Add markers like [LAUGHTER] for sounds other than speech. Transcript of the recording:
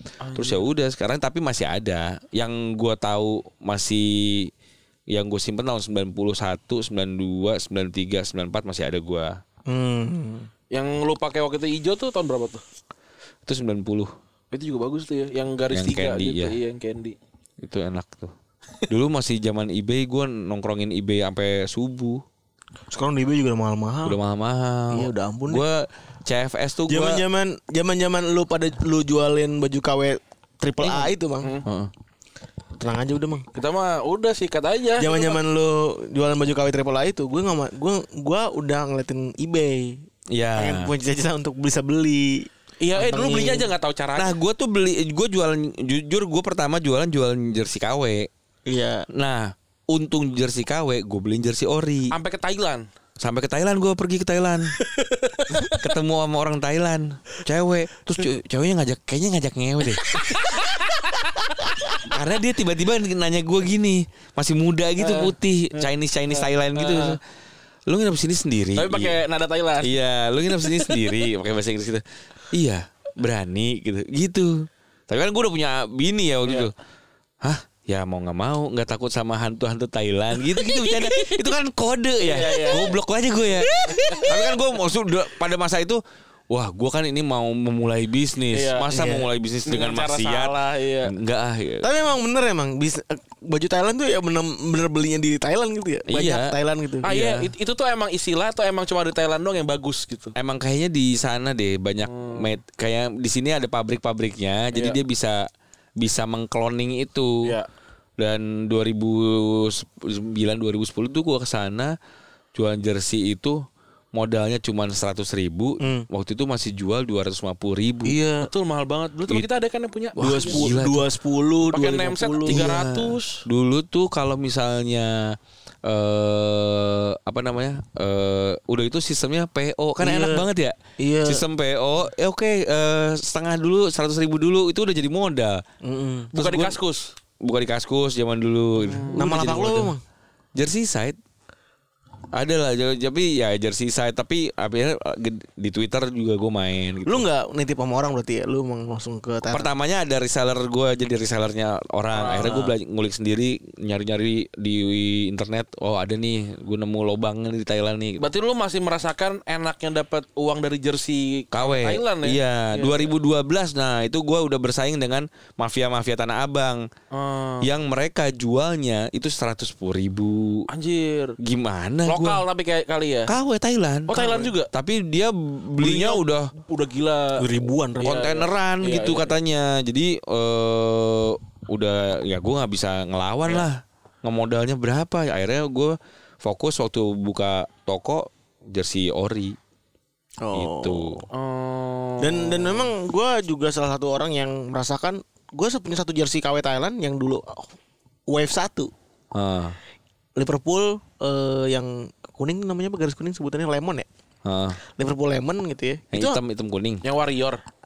Terus ya udah sekarang tapi masih ada yang gua tahu masih yang gue simpen tahun 91, 92, 93, 94 masih ada gua. Hmm. Yang lu pakai waktu itu hijau tuh tahun berapa tuh? Itu 90. Itu juga bagus tuh ya, yang garis Yang tiga candy, gitu, ya. iya yang candy. Itu enak tuh. Dulu masih zaman eBay gua nongkrongin eBay sampai subuh. Sekarang di eBay juga udah mahal-mahal. Udah mahal-mahal. Ah. Iya, udah ampun deh. Gua CFS tuh gua Zaman-zaman zaman-zaman lu pada lu jualin baju KW triple A itu, Mang. Heeh. Tenang aja udah, Mang. Kita mah udah sikat aja. Zaman-zaman lu jualan baju KW triple A itu, gue nggak ma- gue gua udah ngeliatin eBay. Iya. Pengen punya cita-cita untuk bisa beli. Iya, eh dulu belinya aja nggak tahu caranya. Nah, gue tuh beli, gue jualan jujur, gue pertama jualan jualan jersey KW. Iya. Nah, untung jersey KW, gue beliin jersey ori. sampai ke Thailand. Sampai ke Thailand, gue pergi ke [LAUGHS] Thailand, ketemu sama orang Thailand, cewek. Terus ce- ceweknya ngajak, kayaknya ngajak ngewe [LAUGHS] deh. Karena dia tiba-tiba nanya gue gini, masih muda Eh. gitu, putih, Chinese Chinese Thailand gitu. Lu nginep sini sendiri? Tapi pakai nada Thailand. Iya, lu nginep sini [LAUGHS] sendiri pakai bahasa Inggris gitu. Iya, berani gitu. Gitu. Tapi kan gue udah punya bini ya Iya. waktu itu. Hah? Ya mau nggak mau nggak takut sama hantu-hantu Thailand gitu gitu [LAUGHS] bercanda. Itu kan kode ya. Iya, Goblok aja gue ya. Tapi kan gue maksud udah- pada masa itu Wah, gue kan ini mau memulai bisnis. Iya. Masa Iya. memulai bisnis dengan, Dengan cara maksiat? salah, iya. Enggak ah. ya. Tapi emang bener emang bis, eh, baju Thailand tuh ya bener, bener belinya di Thailand gitu ya. Banyak Iya. Thailand gitu. Ah iya, it- itu tuh emang istilah atau emang cuma di Thailand doang yang bagus gitu. Hmm. Emang kayaknya di sana deh banyak med- kayak di sini ada pabrik-pabriknya, jadi Iya. dia bisa bisa mengkloning itu. Iya. Dan 2009 2010 tuh gua ke sana jualan jersey itu modalnya cuma 100 ribu Hmm. waktu itu masih jual 250 ribu Iya. Betul mahal banget. Dulu teman kita ada kan yang punya. Wah, Dua gila sepuluh, tuh. dua sepuluh, Pakai dua name set lima 300. Iya. dulu tuh kalau misalnya eh apa namanya eh udah itu sistemnya PO kan Iya. enak banget ya Iya. sistem PO eh oke eh, setengah dulu 100 ribu dulu itu udah jadi modal Bukan di gua- kaskus. bukan di kaskus zaman dulu Nama Udah jadi lapak lu, modal. Mang? Jersey Side ada lah j- tapi ya Jersey Side tapi akhirnya eh, ged- di Twitter juga gue main gitu. Lu nggak nitip sama orang berarti ya? Lu Kan? emang langsung ke Thailand. Ah. Pertamanya ada reseller gue jadi resellernya orang. Akhirnya gue ngulik sendiri nyari-nyari di internet oh ada nih gue nemu lobang di Thailand nih Berarti lu masih merasakan enaknya dapat uang dari jersey KW Thailand ya? iya 2012 nah itu gua udah bersaing dengan mafia-mafia Tanah Abang Hmm. yang mereka jualnya itu 110 ribu Anjir. gimana Lokal Iya, gua tapi kayak kali ya. KW Thailand Oh, Thailand juga? tapi dia belinya udah udah gila. ribuan Iya, kontaineran iya, gitu iya. katanya jadi eh udah ya gue nggak bisa ngelawan Iya. lah ngemodalnya berapa akhirnya gue fokus waktu buka toko jersey ori gitu. itu Oh. Dan dan memang gue juga salah satu orang yang merasakan gue punya satu jersey KW Thailand yang dulu wave 1 ah Liverpool eh, yang kuning namanya apa garis kuning sebutannya lemon ya ah. Liverpool lemon gitu ya yang itu hitam hitam kuning yang warrior.